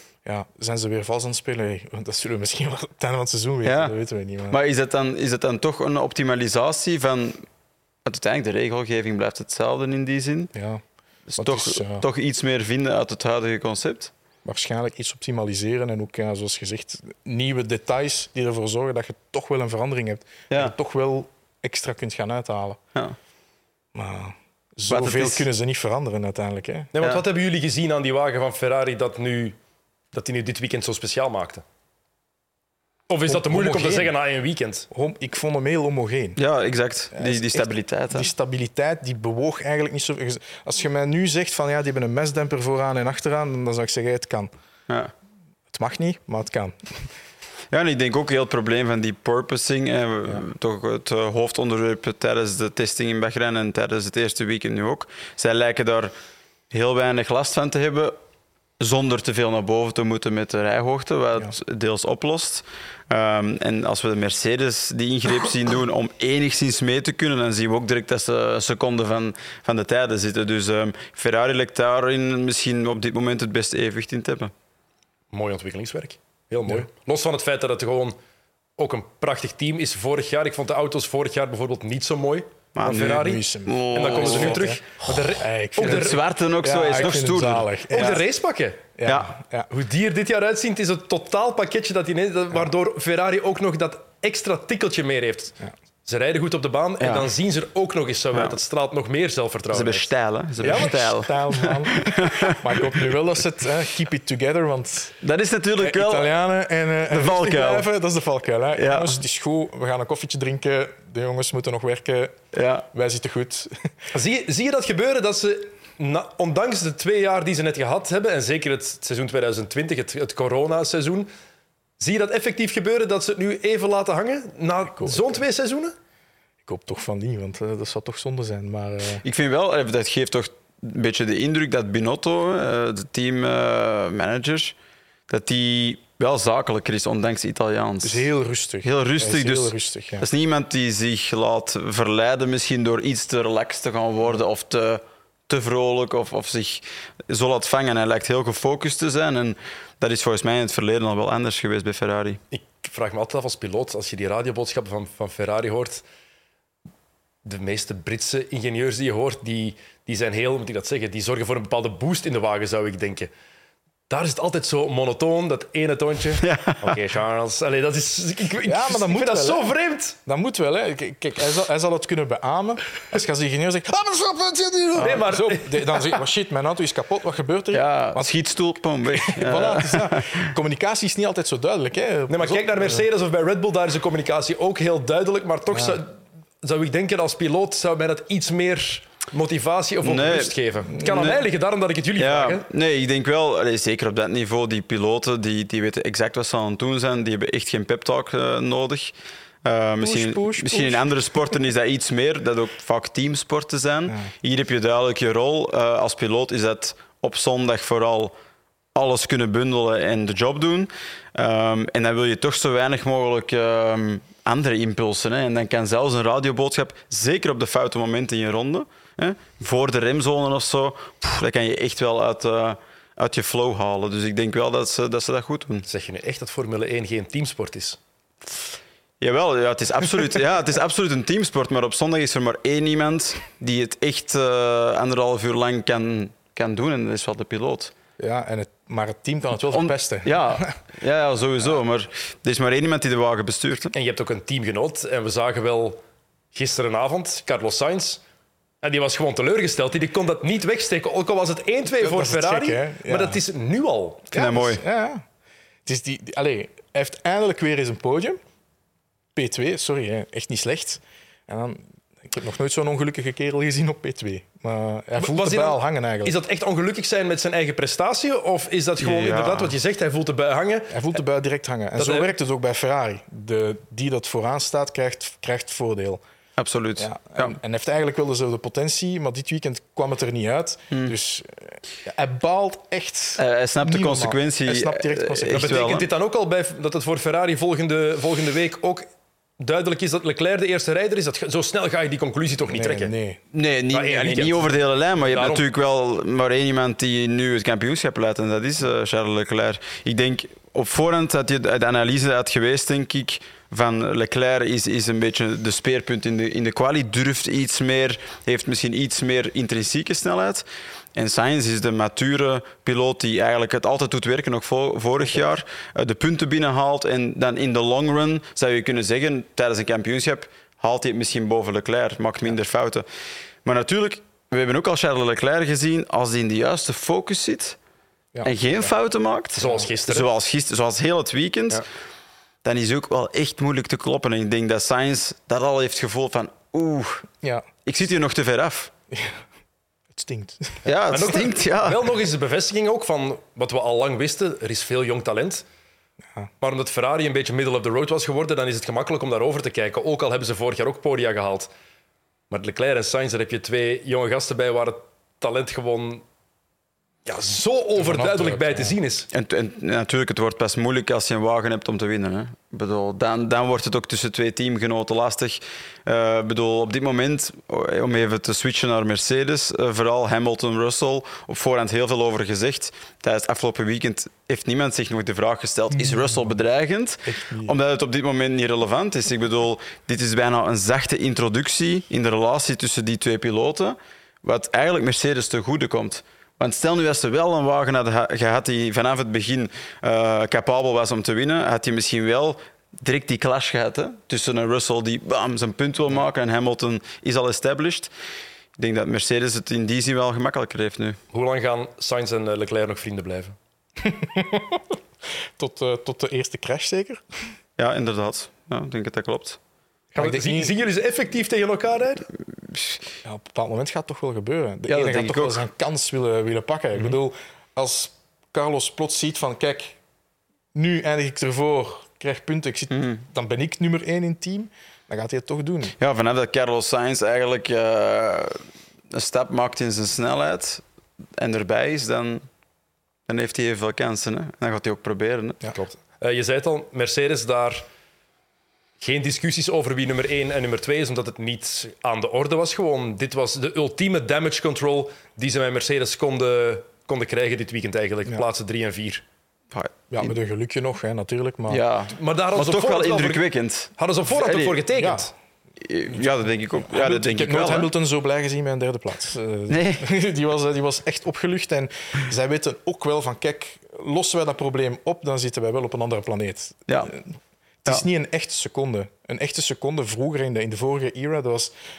ja, zijn ze weer vast aan het spelen? Dat zullen we misschien wel op het einde van het seizoen weten. Ja. Dat weten we niet. Maar, Maar is het, dan, is het dan toch een optimalisatie van... Uiteindelijk, de regelgeving blijft hetzelfde in die zin. ja, Dus toch, het is, ja. toch iets meer vinden uit het huidige concept. waarschijnlijk iets optimaliseren en ook, ja, zoals gezegd, nieuwe details die ervoor zorgen dat je toch wel een verandering hebt. Dat Ja. je toch wel extra kunt gaan uithalen. Ja. Maar zoveel is- kunnen ze niet veranderen uiteindelijk. Hè. Nee, want Ja. wat hebben jullie gezien aan die wagen van Ferrari dat, nu, dat die nu dit weekend zo speciaal maakte? Of is dat te moeilijk om te zeggen na één weekend? Hom- Ik vond hem heel homogeen. Ja, exact. Die, die stabiliteit. hè. Die stabiliteit die bewoog eigenlijk niet zo. Als je mij nu zegt van ja, die hebben een mesdemper vooraan en achteraan, dan zou ik zeggen: het kan. Ja. Het mag niet, maar het kan. Ja, en ik denk ook heel het probleem van die purposing. Hè, Toch het eh, hoofdonderwerp tijdens de testing in Bahrein en tijdens het eerste weekend nu ook. Zij lijken daar heel weinig last van te hebben, zonder te veel naar boven te moeten met de rijhoogte, wat het deels oplost. Ehm, en als we de Mercedes die ingreep zien doen om enigszins mee te kunnen, dan zien we ook direct dat ze een seconde van, van de tijden zitten. Dus ehm, Ferrari lijkt daarin misschien op dit moment het beste evenwicht in te hebben. Mooi ontwikkelingswerk. Heel mooi. Los van het feit dat het gewoon ook een prachtig team is vorig jaar. Ik vond de auto's vorig jaar bijvoorbeeld niet zo mooi Maar Ferrari. En dan komen ze nu Oh, terug. Maar de, ook de, zwarte ook zo Ja, is nog zalig. ook Ja. de racepakken. Ja. Ja. Hoe die er dit jaar uitzien, het is een totaal pakketje dat ineens, waardoor Ferrari ook nog dat extra tikkeltje meer heeft. Ze rijden goed op de baan en Ja. dan zien ze er ook nog eens zo uit. Ja. Dat straalt nog meer Ze zelfvertrouwen. hebben uit. stijl, hè? Ze hebben maar stijl. Stijl, man. maar ik hoop nu wel dat ze het hè, keep it together, want Dat is natuurlijk eh, wel... Italianen en, eh, en rustig valkuil. blijven, dat is de valkuil. Hè. Ja. Jongens, het is goed, we gaan een koffietje drinken, de jongens moeten nog werken, Ja. wij zitten goed. Zie, je, zie je dat gebeuren dat ze, na- ondanks de twee jaar die ze net gehad hebben, en zeker het seizoen 2020, het, het corona-seizoen, zie je dat effectief gebeuren dat ze het nu even laten hangen na zo'n twee seizoenen? Ik hoop toch van niet, want eh, dat zou toch zonde zijn. Maar eh, Ik vind wel, eh, dat geeft toch een beetje de indruk dat Binotto, eh, de teammanager, dat die wel zakelijker is, ondanks Italiaans. het is heel rustig. Heel rustig, heel dus rustig, ja. Dat is niet iemand die zich laat verleiden misschien door iets te relaxed te gaan worden of te, te vrolijk of, of zich zo laat vangen. Hij lijkt heel gefocust te zijn en dat is volgens mij in het verleden al wel anders geweest bij Ferrari. Ik vraag me altijd af als piloot, als je die radioboodschappen van, van Ferrari hoort, de meeste Britse ingenieurs die je hoort, die, die zijn heel, moet ik dat zeggen, die zorgen voor een bepaalde boost in de wagen, zou ik denken. Daar is het altijd zo monotoon, dat ene toontje. Oké, Charles. Allee, dat is, ik, ik, Ja, maar dat ik moet vind dat wel, zo vreemd. Dat moet wel, hè. Kijk, hij zal, hij zal het kunnen beamen. Als je als ingenieur zegt... Ah, maar stop, wat zit hier? Nee, maar- Zo, dan zeg je, shit, mijn auto is kapot, wat gebeurt er? Ja, Want, schietstoel, pom, weg. Ja. voilà, is dat. Communicatie is niet altijd zo duidelijk. Hè. Nee, maar kijk naar Mercedes of bij Red Bull, daar is de communicatie ook heel duidelijk. Maar toch zou, zou ik denken, als piloot zou mij dat iets meer motivatie of Nee. rust geven. Het kan aan Nee. mij liggen, daarom dat ik het jullie vraag. hè. Nee, ik denk wel, zeker op dat niveau, die piloten die, die weten exact wat ze aan het doen zijn. Die hebben echt geen pep-talk eh, nodig. Eh, misschien push, misschien in andere sporten is dat iets meer, dat ook vaak teamsporten zijn. Hier heb je duidelijk je rol. Eh, als piloot is dat op zondag vooral alles kunnen bundelen en de job doen. Ehm, en dan wil je toch zo weinig mogelijk ehm, andere impulsen. Hè. En dan kan zelfs een radioboodschap, zeker op de foute momenten in je ronde, hè, voor de remzone of zo, pff, dat kan je echt wel uit, eh, uit je flow halen. Dus ik denk wel dat ze dat, ze dat goed doen. Zeg je nu echt dat Formule 1 geen teamsport is? Jawel, ja, het, is absoluut, ja, het is absoluut een teamsport, maar op zondag is er maar één iemand die het echt eh, anderhalf uur lang kan, kan doen en dat is wel de piloot. Ja, en het, maar het team kan het wel verpesten. Ja, ja, ja, sowieso. Maar er is maar één iemand die de wagen bestuurt. hè. En je hebt ook een teamgenoot. En we zagen wel gisterenavond Carlos Sainz. En die was gewoon teleurgesteld. Die kon dat niet wegsteken. Ook al was het 1-2 voor dat is Ferrari. Ja. Maar dat is nu al. Dat dus- mooi. Ja. Het is die, die- allee, hij heeft eindelijk weer eens een podium. P2, sorry, hè, echt niet slecht. En dan, ik heb nog nooit zo'n ongelukkige kerel gezien op P2. Maar hij voelt Was de bui al hangen Is eigenlijk. dat echt ongelukkig zijn met zijn eigen prestatie? Of is dat gewoon Ja. inderdaad wat je zegt? Hij voelt erbij hangen. Hij voelt de bui direct hangen. En Dat zo hij- werkt het ook bij Ferrari. De, die dat vooraan staat, krijgt, krijgt voordeel. Absoluut. Ja, Ja. en, heeft eigenlijk wel dezelfde potentie, maar dit weekend kwam het er niet uit. Dus eh, ja, hij baalt echt. Eh, hij snapt de consequentie. Hij snapt direct de eh, consequentie. Dat echt wel, betekent dit dan ook al bij, dat het voor Ferrari volgende, volgende week ook duidelijk is dat Leclerc de eerste rijder is, dat, zo snel ga je die conclusie toch niet Nee, trekken. nee. Nee, niet, niet over de hele lijn, maar je Daarom. hebt natuurlijk wel maar één iemand die nu het kampioenschap leidt en dat is eh, Charles Leclerc. Ik denk, op voorhand had je de analyse uit geweest, denk ik, van Leclerc is, is een beetje de speerpunt in de, in de quali, durft iets meer, heeft misschien iets meer intrinsieke snelheid. En Sainz is de mature piloot die eigenlijk het altijd doet werken, nog vo- vorig jaar, eh, de punten binnenhaalt en dan in de long run zou je kunnen zeggen, tijdens een kampioenschap haalt hij het misschien boven Leclerc, maakt minder fouten. Maar natuurlijk, we hebben ook al Charles Leclerc gezien, als hij in de juiste focus zit Ja. en geen fouten maakt, Zoals gisteren. zoals, gisteren, zoals heel het weekend, Ja. dan is het ook wel echt moeilijk te kloppen. En ik denk dat Sainz dat al heeft gevoeld van oeh, Ja, ik zit hier nog te ver af. het stinkt. Ja, het En ook- stinkt, ja. Wel nog eens de bevestiging ook van wat we al lang wisten. Er is veel jong talent. Maar omdat Ferrari een beetje middle of the road was geworden, dan is het gemakkelijk om daarover te kijken. Ook al hebben ze vorig jaar ook podia gehaald. Maar Leclerc en Sainz, daar heb je twee jonge gasten bij waar het talent gewoon ja, zo overduidelijk bij te zien is. En, en natuurlijk, het wordt best moeilijk als je een wagen hebt om te winnen. Hè. Ik bedoel, dan, dan wordt het ook tussen twee teamgenoten lastig. Eh, Ik bedoel, op dit moment, om even te switchen naar Mercedes, eh, vooral Hamilton, Russell, op voorhand heel veel over gezegd. Tijdens het afgelopen weekend heeft niemand zich nog de vraag gesteld, is Russell bedreigend? Omdat het op dit moment niet relevant is. Ik bedoel, dit is bijna een zachte introductie in de relatie tussen die twee piloten, wat eigenlijk Mercedes ten goede komt. Want stel nu als ze wel een wagen hadden ha- gehad die vanaf het begin eh, capabel was om te winnen, had hij misschien wel direct die clash gehad hè? tussen een Russell die bam, zijn punt wil maken en Hamilton is al established. Ik denk dat Mercedes het in die zin wel gemakkelijker heeft nu. Hoe lang gaan Sainz en eh, Leclerc nog vrienden blijven? Tot, eh, tot de eerste crash zeker. Ja, inderdaad. Ja, ik denk dat dat klopt. We- zien, niet- zien jullie ze effectief tegen elkaar rijden? Ja, op een bepaald moment gaat het toch wel gebeuren. De Ja, ene gaat toch wel zijn kans willen, willen pakken. Ik bedoel, als Carlos plots ziet van kijk, nu eindig ik ervoor, ik krijg punten, ik zit, dan ben ik nummer één in het team, dan gaat hij het toch doen. Ja, vanaf dat Carlos Sainz eigenlijk eh, een stap maakt in zijn snelheid en erbij is, dan, dan heeft hij veel kansen. Hè? Dan gaat hij ook proberen. Hè? Ja. Klopt. Eh, je zei het al, Mercedes daar geen discussies over wie nummer 1 en nummer 2 is, omdat het niet aan de orde was. Gewoon, dit was de ultieme damage control die ze bij Mercedes konden, konden krijgen dit weekend eigenlijk. Ja. Plaatsen 3 en 4. Ja, met een gelukje nog, hè, natuurlijk. Maar Ja, Maar daar hadden maar ze op toch wel indrukwekkend. Hadden ze op voorhand voor getekend. Ja, dat denk ik ook. Ja, dat denk ik heb ik nooit hè. Hamilton zo blij gezien bij een derde plaats. Eh, Nee. die, was, eh, die was echt opgelucht. En zij weten ook wel van, kijk, lossen wij dat probleem op, dan zitten wij wel op een andere planeet. Ja. Het is niet een echte seconde. Een echte seconde vroeger in de, in de vorige era, dat was...